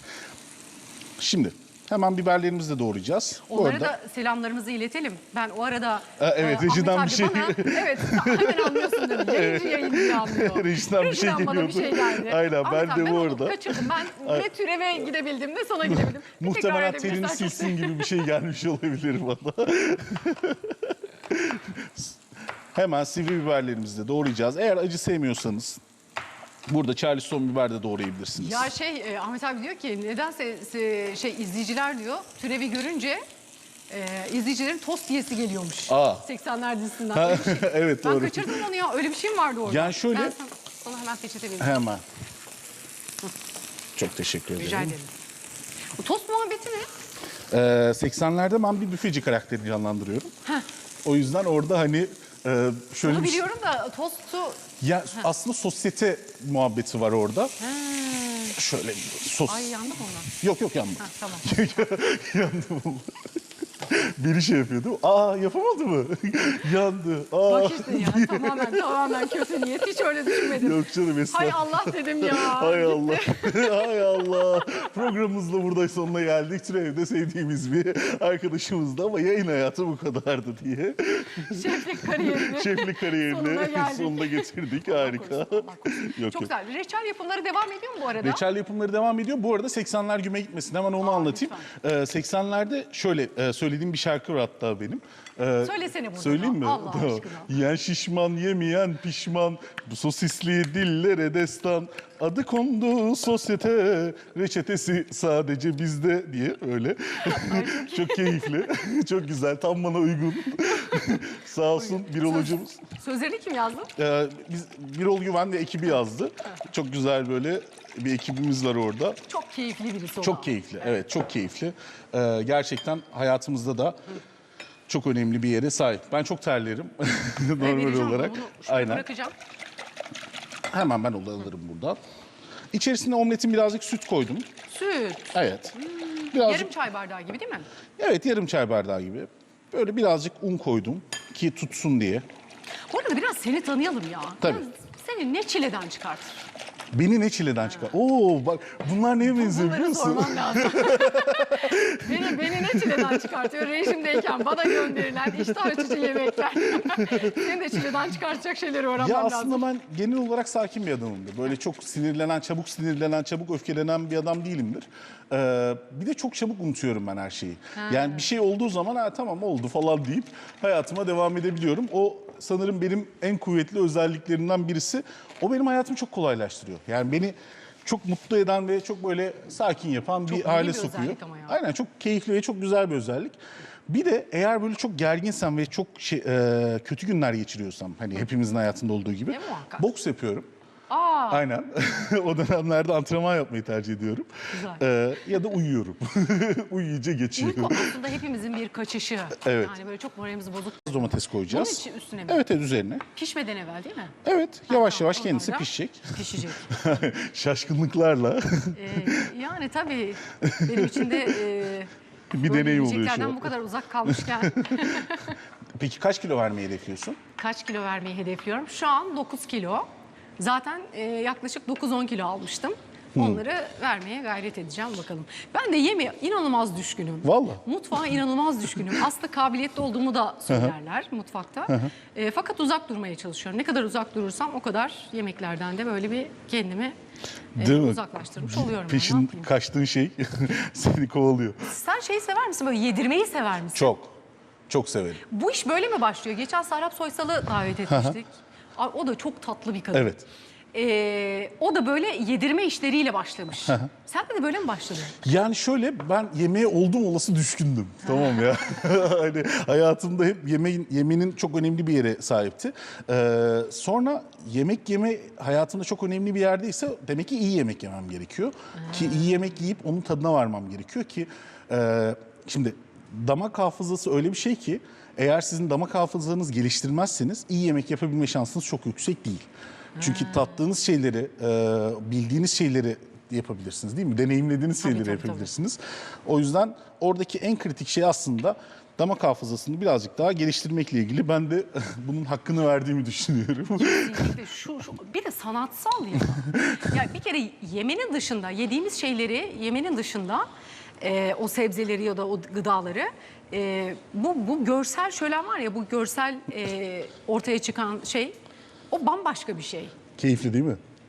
Şimdi hemen biberlerimizi de doğrayacağız. Onlara arada- da selamlarımızı iletelim. Ben o arada... Ha, evet, e, rejiden bir şey- Bana, evet hemen anlıyorsun değil mi? Yayıncı yayıncı diye anlıyor. Rejiden bir şey bana bir şey geliyordu. geldi. Aynen, Ahmet ben de bu arada- kaçırdım. Ben ne türeve gidebildim ne sona gidebildim. Muhtemelen çok silsin gibi bir şey gelmiş olabilir bana. Hemen sivri biberlerimizi de doğrayacağız. Eğer acı sevmiyorsanız burada Charleston biber de doğrayabilirsiniz. Ya şey e, Ahmet abi diyor ki nedense se- şey izleyiciler diyor türevi görünce e, izleyicilerin tost yiyesi geliyormuş. Aa. 80'ler dizisinden. Öyle bir şey. evet Ben doğru. kaçırdım onu ya. Öyle bir şey mi vardı orada? Yani şöyle- Ben sana, sana hemen peçete vereyim. Hemen. Çok teşekkür ederim. Rica ederim. Bu tost muhabbeti ne? Ee, 80'lerde ben bir büfeci karakteri canlandırıyorum. O yüzden orada hani e, şöyle bir şey- biliyorum da tostu... Ya aslında sosyete muhabbeti var orada. Şöyle sos. Ay yandım ondan. Yok yok yanmadı. Ha, tamam. Yandım. Biri şey yapıyordu. Aa yapamadı mı? Yandı. Aa. Bak işte ya tamamen tamamen kötü niyet. Hiç öyle düşünmedim. Yok canım Hay estağfurullah. Allah dedim ya. Hay Allah. Hay Allah. Programımız da burada sonuna geldik. Türev'de sevdiğimiz bir arkadaşımızdı ama yayın hayatı bu kadardı diye. Şeflik kariyerini. Şeflik kariyerini Sonuna geldik. sonuna getirdik. Harika. korusun, Allah korusun. Yok Çok yok. güzel. Reçel yapımları devam ediyor mu bu arada? Reçel yapımları devam ediyor. Bu arada 80'ler güme gitmesin. Hemen onu Aa, anlatayım. Ee, 80'lerde şöyle e, söylediğim bir şarkı var hatta benim. Ee, Söylesene bunu. Söyleyeyim mi? Allah Tamam. aşkına. Yiyen şişman, yemeyen pişman. Bu sosisli dillere destan. Adı kondu sosyete, reçetesi sadece bizde diye öyle. Çok keyifli, çok güzel, tam bana uygun. Sağ olsun bir hocamız. Sözlerini kim yazdı? Ee, biz Birol Güven ve ekibi yazdı. Çok güzel böyle bir ekibimiz var orada. Çok keyifli birisi o. Çok keyifli, evet çok keyifli. Ee, gerçekten hayatımızda da çok önemli bir yere sahip. Ben çok terlerim normal vereceğim olarak. Bunu şuraya Aynen. bırakacağım. Hemen ben onu alırım buradan. İçerisine omletin birazcık süt koydum. Süt. Evet. Birazcık, Yarım çay bardağı gibi değil mi? evet yarım çay bardağı gibi. Böyle birazcık un koydum ki tutsun diye. Bu arada biraz seni tanıyalım ya. Tabii. Ya Seni ne çileden çıkartır? Beni ne çileden çıkar? Oo bak bunlar neye benziyor biliyor Bunları musun? sormam lazım. beni, beni ne çileden çıkartıyor? Rejimdeyken bana gönderilen iştah açıcı yemekler. Seni de çileden çıkartacak şeyleri öğrenmem Ya lazım. aslında ben genel olarak sakin bir adamımdır. Böyle çok sinirlenen, çabuk sinirlenen, çabuk öfkelenen bir adam değilimdir. Ee, bir de çok çabuk unutuyorum ben her şeyi. Yani bir şey olduğu zaman ha tamam oldu falan deyip hayatıma devam edebiliyorum. O sanırım benim en kuvvetli özelliklerimden birisi. O benim hayatımı çok kolaylaştırıyor. Yani beni çok mutlu eden ve çok böyle sakin yapan Çok bir hale bir sokuyor. ama ya. Aynen çok keyifli ve çok güzel bir özellik. Bir de eğer böyle çok gerginsen ve çok şey, e, kötü günler geçiriyorsam hani hepimizin hayatında olduğu gibi boks yapıyorum. Aa, Aynen. o dönemlerde antrenman yapmayı tercih ediyorum. Güzel. E, ya da uyuyorum. Uyuyunca geçiyor. uyku aslında hepimizin bir kaçışı. Evet. Yani böyle çok moralimiz bozuk. Domates koyacağız. Bunun için üstüne mi? Evet evet üzerine. Pişmeden evvel değil mi? Evet yavaş Tamam, yavaş kendisi zaman pişecek. Pişecek. Şaşkınlıklarla Ee, yani tabii benim için de e, bir deneyim oluyor şu an. bu kadar uzak kalmışken Peki kaç kilo vermeyi hedefliyorsun? kaç kilo vermeyi hedefliyorum? Şu an 9 kilo. Zaten e, yaklaşık 9-10 kilo almıştım. Onları vermeye gayret edeceğim bakalım. Ben de yemeğe inanılmaz düşkünüm. Vallahi. Mutfağa inanılmaz düşkünüm. Aslında kabiliyetli olduğumu da söylerler mutfakta. E, fakat uzak durmaya çalışıyorum. Ne kadar uzak durursam o kadar yemeklerden de böyle bir kendimi e, Değil mi? uzaklaştırmış oluyorum. ne Peşin yapayım? kaçtığın şey seni kovalıyor. Sen şeyi sever misin? Böyle yedirmeyi sever misin? Çok. Çok severim. Bu iş böyle mi başlıyor? Geçen Serap Soysal'ı davet etmiştik. Ay, o da çok tatlı bir kadın. Evet. Ee, o da böyle yedirme işleriyle başlamış. Sen de böyle mi başladın? Yani şöyle ben yemeğe oldum olası düşkündüm. tamam ya. hani hayatımda hep yemeğin yemenin çok önemli bir yere sahipti. Ee, sonra yemek yeme hayatımda çok önemli bir yerdeyse demek ki iyi yemek yemem gerekiyor. Ki iyi yemek yiyip onun tadına varmam gerekiyor ki e, şimdi damak hafızası öyle bir şey ki eğer sizin damak hafızanız geliştirmezseniz iyi yemek yapabilme şansınız çok yüksek değil. Çünkü tattığınız şeyleri, e, bildiğiniz şeyleri yapabilirsiniz değil mi? Deneyimlediğiniz Tabii, şeyleri tabii, tabii. yapabilirsiniz. O yüzden oradaki en kritik şey aslında damak hafızasını birazcık daha geliştirmekle ilgili. Ben de bunun hakkını verdiğimi düşünüyorum. Kesinlikle şu, şu bir de sanatsal ya. ya bir kere yemenin dışında yediğimiz şeyleri yemenin dışında e, o sebzeleri ya da o gıdaları e, bu bu görsel şölen var ya bu görsel e, ortaya çıkan şey o bambaşka bir şey. Keyifli değil mi?